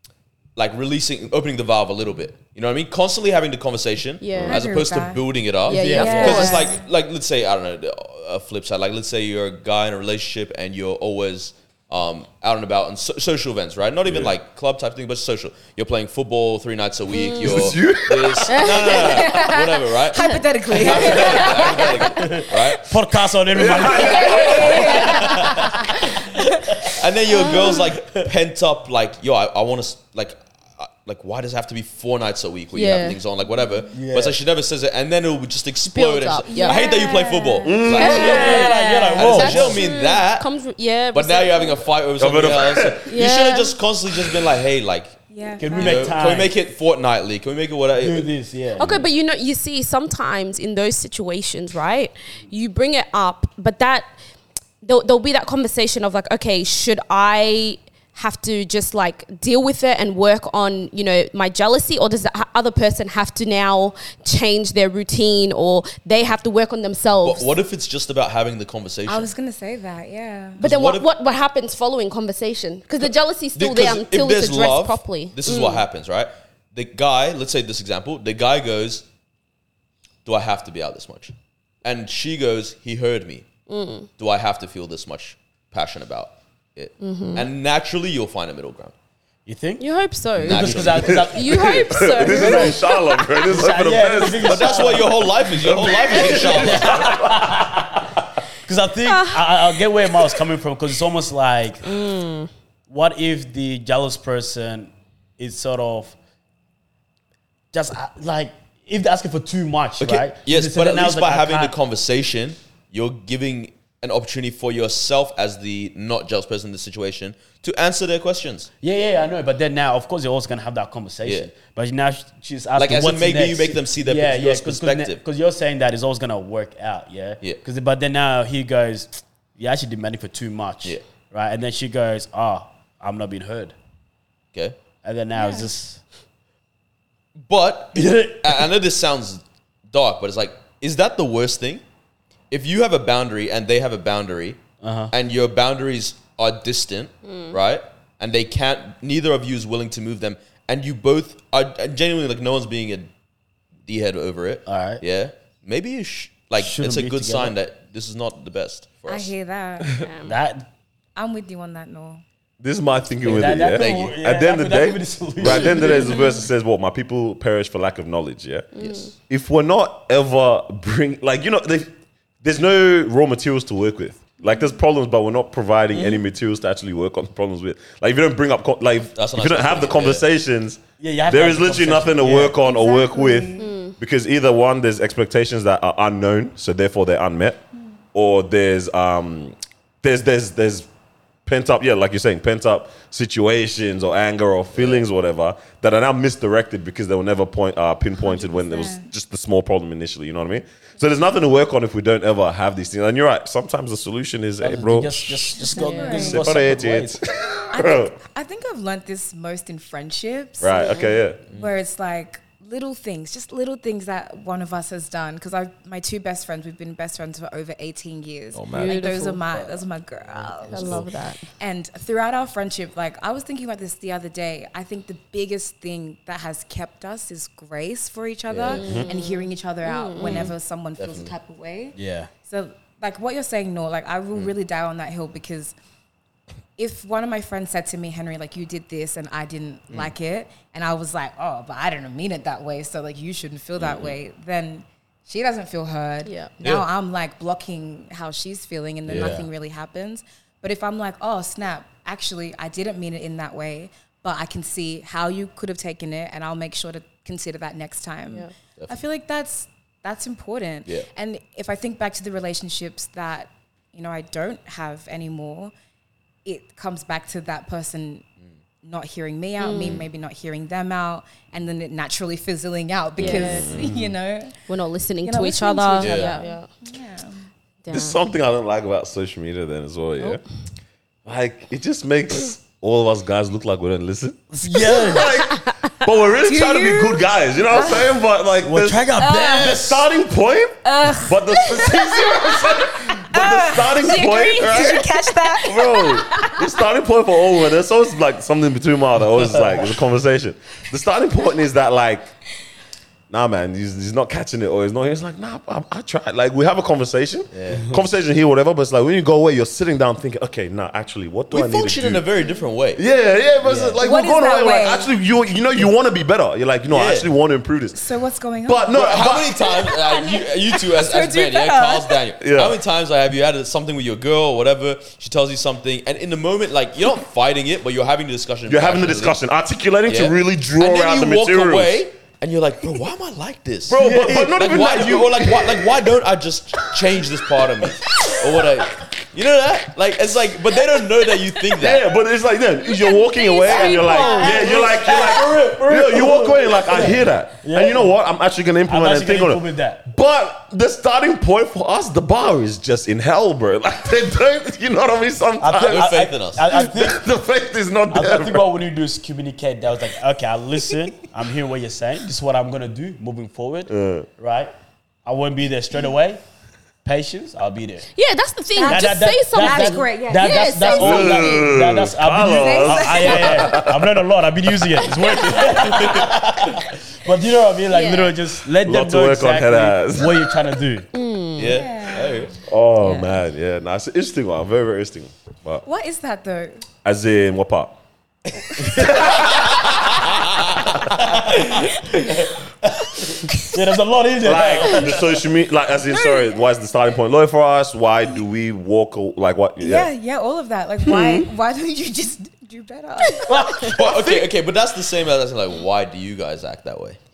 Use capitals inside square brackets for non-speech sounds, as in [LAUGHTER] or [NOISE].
like releasing opening the valve a little bit. You know what I mean? Constantly having the conversation Yeah. I as agree opposed with to that. building it up. Yeah, yeah, Yeah. of Because it's course. like like let's say I don't know a flip side. Like let's say you're a guy in a relationship and you're always um, out and about and so- social events, right? Not even like club type thing, but social. You're playing football three nights a week. You're this [LAUGHS] you? this- no, no, no, no, whatever, [LAUGHS] right? [LAUGHS] Hypothetically, right? Podcast on everybody. And then your girl's [LAUGHS] like pent up, like yo, I, I want to like, I- like why does it have to be four nights a week where you Yeah. have things on, like whatever. But it's like she never says it, and then it will just explode. and Builds it's up, like, yeah. I hate that you play football. Like, You're like, you're like, I whoa. said, she don't mean that. Comes with- yeah, but now you're having a fight over something but else. [LAUGHS] if- You Yeah. should have just constantly just been like, hey, like, yeah. Can we fine. make you know, can we time. make it fortnightly? Can we make it whatever? do this, yeah. Okay, but you know, you see, sometimes in those situations, right, you bring it up, but that there'll, there'll be that conversation of like, okay, should I have to just like deal with it and work on you know my jealousy, or does the h- other person have to now change their routine, or they have to work on But themselves? what if it's just about having the conversation? I was gonna say that, yeah. but then what what, if- what, what happens following conversation? Because the jealousy's still there Because until it's addressed properly. Mm. This is what happens, right? The guy, let's say this example, the guy goes, Do I have to be out this much? And she goes, He heard me. Mm. Do I have to feel this much passion about it? Mm-hmm. And naturally, you'll find a middle ground. You think? You hope so. Nah, Because I, [LAUGHS] 'cause I- You [LAUGHS] hope so. [LAUGHS] this [LAUGHS] is inshallah, bro. This is [LAUGHS] for the yeah, best. But that's what your whole life is. Your whole life [LAUGHS] is inshallah. Because I think I, I get where Ma was coming from. Because it's almost like, what if the jealous person is sort of just uh, like if they're asking for too much, right? Yes, So but at then I was least by like, I having the can't- conversation, you're giving an opportunity for yourself as the not jealous person in the situation to answer their questions. yeah, yeah, I know. But then now, of course, you're also gonna have that conversation. Yeah. But now sh- she's asking, Like, as in what's maybe you next? make them see their pers- yours perspective. Because you're saying that it's always gonna work out, yeah. Yeah. Because but then now he goes, you're actually demanding for too much, Yeah. right? And then she goes, oh, I'm not being heard. Okay. And then now it's just. [LAUGHS] But I I know this sounds dark, but it's like, is that the worst thing? If you have a boundary and they have a boundary, Uh-huh. and your boundaries are distant, right? And they can't. Neither of you is willing to move them, and you both are uh, genuinely like no one's being a d head over it. All right. yeah. Maybe you sh- like Shouldn't it's a be good together. sign that this is not the best for I [LAUGHS] us. hear that. That I'm with you on that, Noel. this is my thinking with that- it. that Yeah? could- Thank you. yeah, at the end that of the could- that day, could be the solution. right, at the end of the day, there's a verse that says, "What my people perish for lack of knowledge." Yeah. Yes. If we're not ever bring like you know, they, there's no raw materials to work with. Like there's problems, but we're not providing Mm-hmm. any materials to actually work on the problems with. Like if you don't bring up, co- like if That's what I you don't was have the thinking, yeah. conversations, Yeah, you have to there have is the literally nothing to conversation, yeah. work on or work with because either one, there's expectations that are unknown, so therefore they're unmet, or there's um, there's there's there's pent up, yeah, like you're saying, pent up situations or anger or feelings, or whatever, that are now misdirected because they were never point uh, pinpointed when there was 100%. just the small problem initially. You know what I mean? So there's nothing to work on if we don't ever have these things. And you're right. Sometimes the solution is, hey, bro, [LAUGHS] Just, just, just go. [LAUGHS] Yeah. Just go separate separate ways. it, I bro. think, I think I've learnt this most in [LAUGHS] friendships. Right? Okay, yeah. where it's like little things, just little things that one of us has done. Because I, my two best friends, we've been best friends for over eighteen years. Oh man. like, those Beautiful. are my, those are my girls. I love that. And throughout our friendship, like I was thinking about this the other day, I think the biggest thing that has kept us is grace for each other and hearing each other out whenever someone feels a type of way. Yeah. So, like what you're saying, no, like I will really die on that hill because if one of my friends said to me, Henry, like you did this and I didn't like it, and I was like, oh, but I didn't mean it that way, so like you shouldn't feel that way, then she doesn't feel heard. Yeah. Now Yeah. I'm like blocking how she's feeling, and then Yeah. nothing really happens. But if I'm like, oh snap, actually I didn't mean it in that way, but I can see how you could have taken it, and I'll make sure to consider that next time. Yeah. I feel like that's that's important. Yeah. And if I think back to the relationships that you know I don't have anymore, it comes back to that person not hearing me out, Mm. me maybe not hearing them out, and then it naturally fizzling out because [LAUGHS] you know. We're not listening You're to not each listening to other. each other. Yeah, yeah. Damn. There's something I don't like about social media then as well, yeah. Like it just makes all of us guys look like we don't listen. [LAUGHS] Yeah. Like, but we're really trying to be good guys, you know what I'm saying? But like We're the- trying our the best. starting point, but the, [LAUGHS] see, see what I'm saying? But the starting point, Did [LAUGHS] you right? catch that? Bro, the starting point for all women, there's always like something between my other, always like it's a conversation. The starting point is that like, nah, man, he's, he's not catching it, or he's not. He's like, nah, I, I tried. Like we have a conversation, conversation here, whatever. But it's like when you go away, you're sitting down thinking, okay, nah, actually, what do We I need to function do? in a very different way. yeah, yeah, but it's like What we're is going that away. way? Like actually, you you know you want to be better. You're like, you know, Yeah. I actually want to improve this. So what's going on? But no, How but- many times uh, you, you two as, as do men, yeah, that. Carl's Daniel. Yeah. How many times like, have you had something with your girl or whatever? She tells you something, and in the moment, like you're not fighting it, but you're having the discussion. You're having the passionately. discussion, articulating Yeah. to really draw and then out you the walk materials. away, and you're like, bro, why am I like this, Bro, but- but not like, even why, that, you, you- or like, why, like, why don't I just change this part of me, or what I, you know that? Like, it's like, but they don't know that you think that. Yeah, but it's like then you're walking away and you're like, yeah, you're like, you're like, you, know, you walk away and like, I hear that, and you know what? I'm actually gonna I'm implement actually and think gonna on it. improve that. But the starting point for us, the bar is just in hell, bro. [LAUGHS] Like they don't, you know what I mean? Sometimes I think, No I, faith I- in us. I, I think, [LAUGHS] the faith is not I, there. I think bro. what we need to do is communicate. That was like, okay, I listen. I'm hearing what you're saying. This is what I'm gonna do moving forward. Right? I won't be there straight away. Patience. I'll be there. Yeah, that's the thing. That- Just say something. that's great, yeah. That, Yeah, that's say that's all. something. That, that, that's, I've been using, Carlos. I, I, yeah, yeah. I've learned a lot. I've been using it. It's working. [LAUGHS] but you know what I mean? Like Yeah. literally, just let them Lot to know work on, head ass. exactly what you're trying to do. Yeah. Hey. Oh man, yeah, nah, it's an interesting one, very very interesting. one. But [LAUGHS] what is that though? as in what part? Yeah, there's a lot in there. like the social media, like as in sorry, why is the starting point low for us? Why do we walk? aw- Like what? Yeah, yeah, all of that. Like why Hmm. why don't you just [LAUGHS] do better? But, okay, okay, but that's the same as asking, like, why do you guys act that way?